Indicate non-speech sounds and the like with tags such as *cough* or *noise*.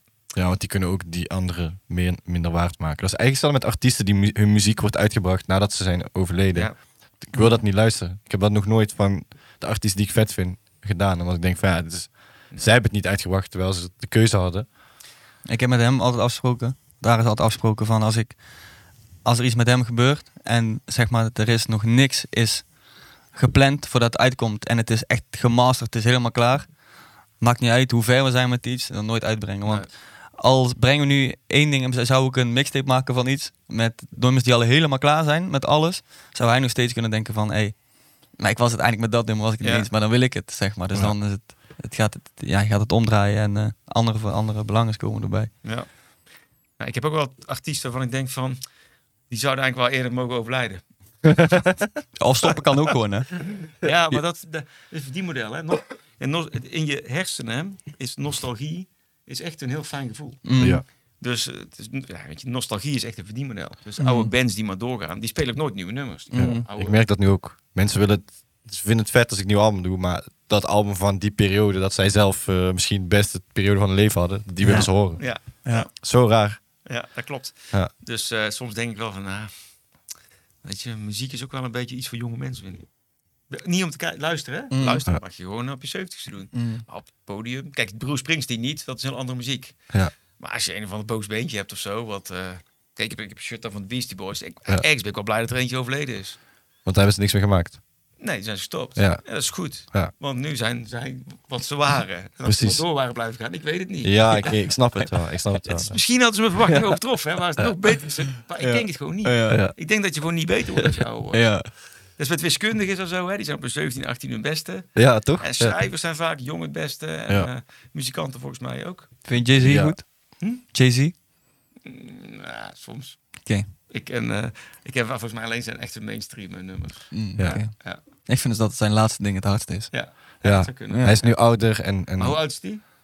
ja, want die kunnen ook die anderen meer, minder waard maken. Dat is eigenlijk hetzelfde met artiesten die mu- hun muziek wordt uitgebracht nadat ze zijn overleden. Ja. Ik wil dat niet luisteren. Ik heb dat nog nooit van de artiest die ik vet vind gedaan. Omdat ik denk van ja, het is- zij hebben het niet uitgebracht terwijl ze de keuze hadden. Ik heb met hem altijd afgesproken. Daar is altijd afgesproken van als ik als er iets met hem gebeurt en zeg maar er is nog niks is gepland voordat het uitkomt en het is echt gemasterd, het is helemaal klaar. Maakt niet uit hoe ver we zijn met iets, dan nooit uitbrengen. Want al brengen we nu één ding, en zou ik een mixtape maken van iets met nummers die al helemaal klaar zijn met alles, zou hij nog steeds kunnen denken van hé, hey, maar ik was het eigenlijk met dat nummer was ik het Ja. niet eens, maar dan wil ik het zeg maar. Dus Ja. dan is het, het gaat het, ja, je gaat het omdraaien en eh, andere voor andere belangen komen erbij. ja. Nou, ik heb ook wel artiesten waarvan ik denk van... Die zouden eigenlijk wel eerder mogen overlijden. Of stoppen kan *laughs* ook gewoon, hè? Ja, maar dat, dat is die model, hè? Nog- en nog- in je hersenen hè, is nostalgie is echt een heel fijn gevoel. Mm. Ja. Dus eh, het is, ja, weet je, nostalgie is echt een verdienmodel. Dus Mhm. oude bands die maar doorgaan, die spelen ook nooit nieuwe nummers. Die Ja. oude- oude- Mm. Ik merk dat nu ook. Mensen willen het, ze vinden het vet als ik een nieuw album doe, maar dat album van die periode, dat zij zelf eh, misschien best de periode van hun leven hadden, die willen Ja. ze horen. ja, Zo raar. Ja, dat klopt. Ja. Dus eh, soms denk ik wel van, nou, weet je, muziek is ook wel een beetje iets voor jonge mensen, vind ik. Niet om te ki- luisteren, hè? Mm. Luisteren Ja. mag je gewoon op je 70ste doen. Mm. Maar op het podium, kijk, Bruce Springsteen niet, dat is een heel andere muziek. Ja. Maar als je een of ander boos beentje hebt of zo, wat... eh, Kijk, ik heb, ik heb een shirt aan van de Beastie Boys. Ik, Ja. Ergens ben ik wel blij dat er eentje overleden is. Want daar hebben ze niks mee gemaakt. Nee, die zijn gestopt. Ja. dat is goed. Ja. Want nu zijn zij wat ze waren. En als ze Precies. maar door waren blijven gaan, ik weet het niet. Ja, ik, ik snap het wel. Ik snap het Het is- wel. misschien hadden ze mijn verwachtingen overtroffen, hè, maar het nog beter. is. Maar ik Ja. denk het gewoon niet. Ja. Ik denk dat je gewoon niet beter wordt als je ouder wordt. Ja. Dat is met wiskundigen of zo, hè? die zijn op hun 17, 18 hun beste. Ja, toch? En Ja. schrijvers zijn vaak jong het beste. En Ja. eh, muzikanten volgens mij ook. Vind je Jay-Z Ja. goed? Hm? Jay-Z? Mm, nou, soms. Oké. ah, Ik, en, eh, ik heb volgens mij alleen zijn echte mainstream eh, nummers. Mm, Ja. oké. Ja. Ik vind dus dat het zijn laatste ding het hardste is. Ja. Ah. Ja. Dat zou kunnen. Hij is nu ouder en... en Maar hoe oud is die?